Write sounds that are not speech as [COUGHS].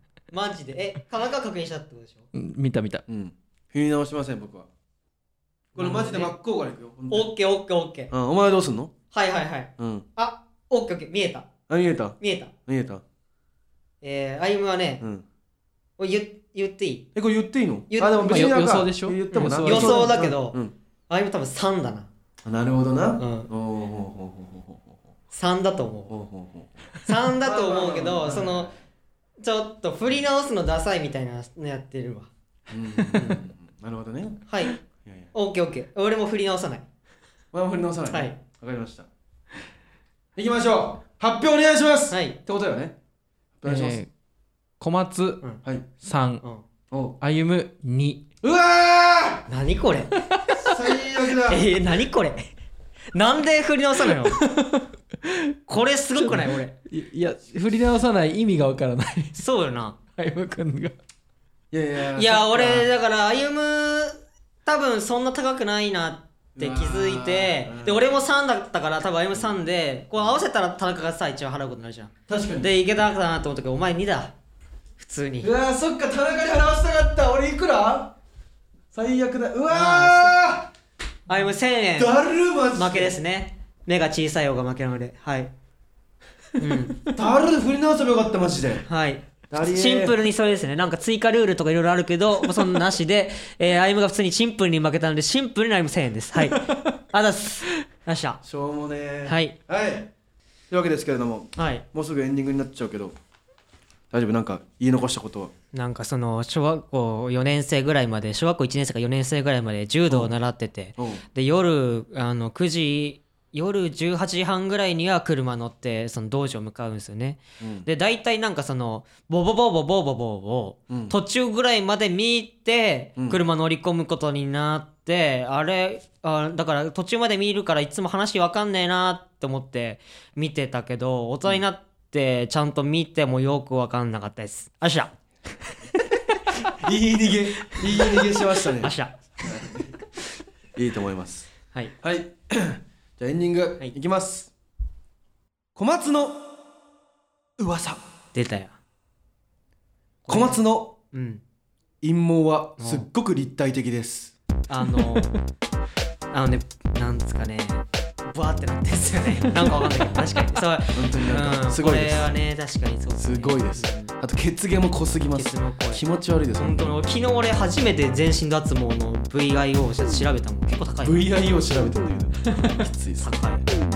マジでえ田中確認したってことでしょうん見た見たうん、振り直しません僕はこれマジでな真るっ向からいくよ、本当にオッケーオッケーオッケーうん、お前はどうすんのはいはいはいうんあオッケーオッケー見えたあ見えた見えた見えたえー、歩むはねうんお言言っていいえこれ言っていいの言っあでも別にまなあん予か想でしょ言ってもな予想予想だけどうん歩む多分3だなあなるほどな、うおんおお3だと思おおう3だと思うけまあまあまあまどあそのちょっと振り直すのダサいみたいなのやってるわなるほどねはいいやいやオッケーオッケー俺も振り直さないお前も振り直さないはいわかりましたいきましょう発表お願いします、はいってことだよねお願いします、えー小松はい3うんお歩む2うわ何これー最悪だえー、何これなんで振り直さない [LAUGHS] のこれすごくない俺いいや振り直さない意味がわからないそうよな歩むくんがいやいやいや俺だから歩む多分そんな高くないなって気づいてうわーで俺も3だったから多分歩む3でこう合わせたら田中がさ一応払うことになるじゃん確かにでいけたかなと思ったけどお前2だ普通にうわーそっか田中に払わせたかった俺いくら最悪だうわあ歩む1000円ーだるマジ負けですね目が小さい方が負けなのではいうんだる振り直せばよかったマジではいありえ。シンプルにそれですね。なんか追加ルールとかいろいろあるけど、もうそんななしで、 [LAUGHS] えー、アイムが普通にシンプルに負けたので、シンプルにアイム1000円です。はい。あざっす。なっしゃ。しょうもねーはいはいというわけですけれどもはい。もうすぐエンディングになっちゃうけど大丈夫なんか言い残したことはなんかその、小学校4年生ぐらいまで、小学校1年生か4年生ぐらいまで柔道を習ってて、うんで、夜、あの、9時、夜18時半ぐらいには車乗って、その道場向かうんですよね。うんで大体なんかそのボボボボボボボボをうん途中ぐらいまで見てうん車乗り込むことになって、あれあだから途中まで見るからいつも話わかんねえなっって思って見てたけど大人になってちゃんと見てもよく分かんなかったですあっしゃいい逃げいい逃げしましたねあっしゃいいと思いますはいはい [COUGHS] じゃあエンディングはいいきます、小松の噂出たよ小松のうん陰謀はすっごく立体的ですあのあのねなんですかねバーってなってんす [LAUGHS] よねなんかわかんないけど確かにそう本当になんうかんすごいでこれはね確かにそうですすね、すごいですうんあと血毛も濃すぎまケすツの声気持ち悪いです本当に俺昨日俺初めて全身脱毛の VIO を調べたもん結構高い [LAUGHS] VIO 調べてんだけどきついです高い